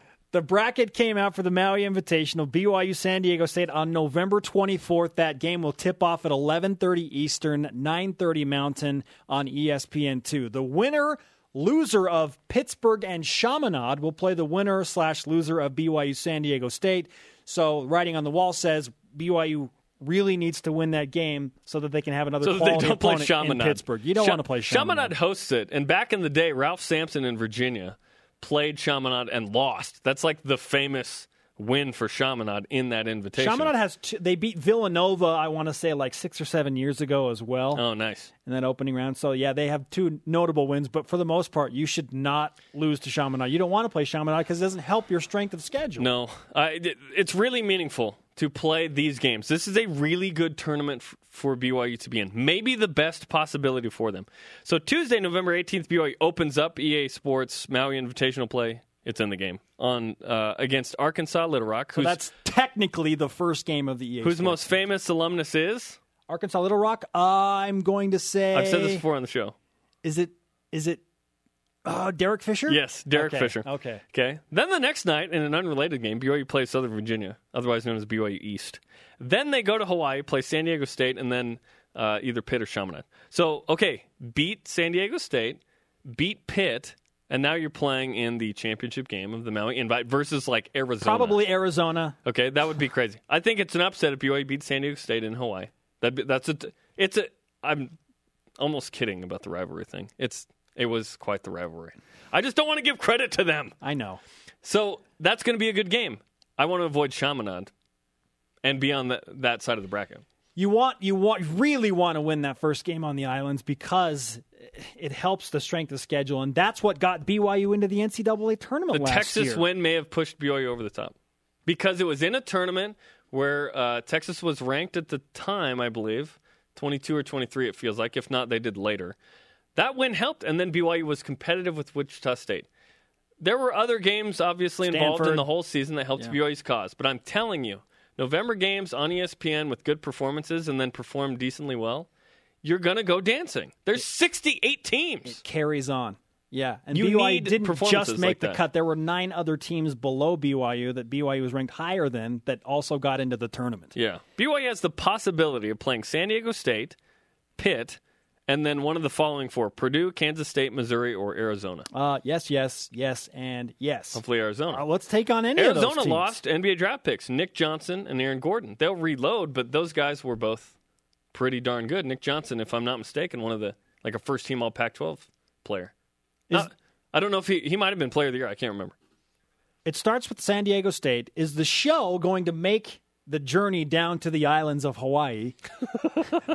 The bracket came out for the Maui Invitational, BYU San Diego State on November 24th. That game will tip off at 11:30 Eastern, 9:30 Mountain on E ESPN2. The winner loser of Pittsburgh and Chaminade will play the winner slash loser of BYU San Diego State. So writing on the wall says BYU really needs to win that game so that they can have another So quality they don't play opponent in Pittsburgh. You don't Cha- want to play Chaminade. Chaminade hosts it, and back in the day, Ralph Sampson in Virginia played Chaminade and lost. That's like the famous win for Chaminade in that invitation. Chaminade has two, they beat Villanova. I want to say like six or seven years ago as well. Oh, nice. in that opening round. So yeah, they have two notable wins, but for the most part, you should not lose to Chaminade. You don't want to play Chaminade because it doesn't help your strength of schedule. No, I, it- it's really meaningful to play these games. This is a really good tournament f- for BYU to be in. Maybe the best possibility for them. So Tuesday, November 18th, BYU opens up EA Sports Maui Invitational play. It's in the game on uh, against Arkansas Little Rock. So that's technically the first game of the EA. Who's Sports. most famous alumnus is. Arkansas Little Rock. I'm going to say. I've said this before on the show. Is it? Is it? Uh, Derek Fisher. Yes, Derek Okay, Fisher. Okay. Okay. Then the next night, in an unrelated game, BYU plays Southern Virginia, otherwise known as BYU East. Then they go to Hawaii, play San Diego State, and then uh, either Pitt or Chaminade. So, okay, beat San Diego State, beat Pitt, and now you're playing in the championship game of the Maui Invite versus like Arizona. Probably Arizona. Okay, that would be crazy. I think it's an upset if BYU beats San Diego State in Hawaii. That that's a it's a I'm almost kidding about the rivalry thing. It's it was quite the rivalry. I just don't want to give credit to them. I know. So that's going to be a good game. I want to avoid Chaminade and be on the, that side of the bracket. You want you want really want to win that first game on the islands because it helps the strength of schedule, and that's what got BYU into the NCAA tournament The Texas year. win may have pushed BYU over the top because it was in a tournament where uh, Texas was ranked at the time, I believe, 22 or 23, it feels like. If not, they did later. That win helped, and then BYU was competitive with Wichita State. There were other games, obviously, involved in the whole season that helped Yeah. BYU's cause. But I'm telling you, November games on ESPN with good performances and then perform decently well, you're going to go dancing. There's 68 teams. It carries on. Yeah, and You BYU didn't just make like the that. cut. There were nine other teams below BYU that BYU was ranked higher than that also got into the tournament. Yeah. BYU has the possibility of playing San Diego State, Pitt, and then one of the following four Purdue, Kansas State, Missouri, or Arizona. Uh, yes, yes, yes, and yes. Hopefully, Arizona. Uh, let's take on any of those Arizona teams. lost NBA draft picks Nick Johnson and Aaron Gordon. They'll reload, but those guys were both pretty darn good. Nick Johnson, if I'm not mistaken, one of the like a first team All Pac-12 player. Not- I don't know if he he might have been Player of the Year. I can't remember. It starts with San Diego State. Is the show going to make the journey down to the islands of Hawaii?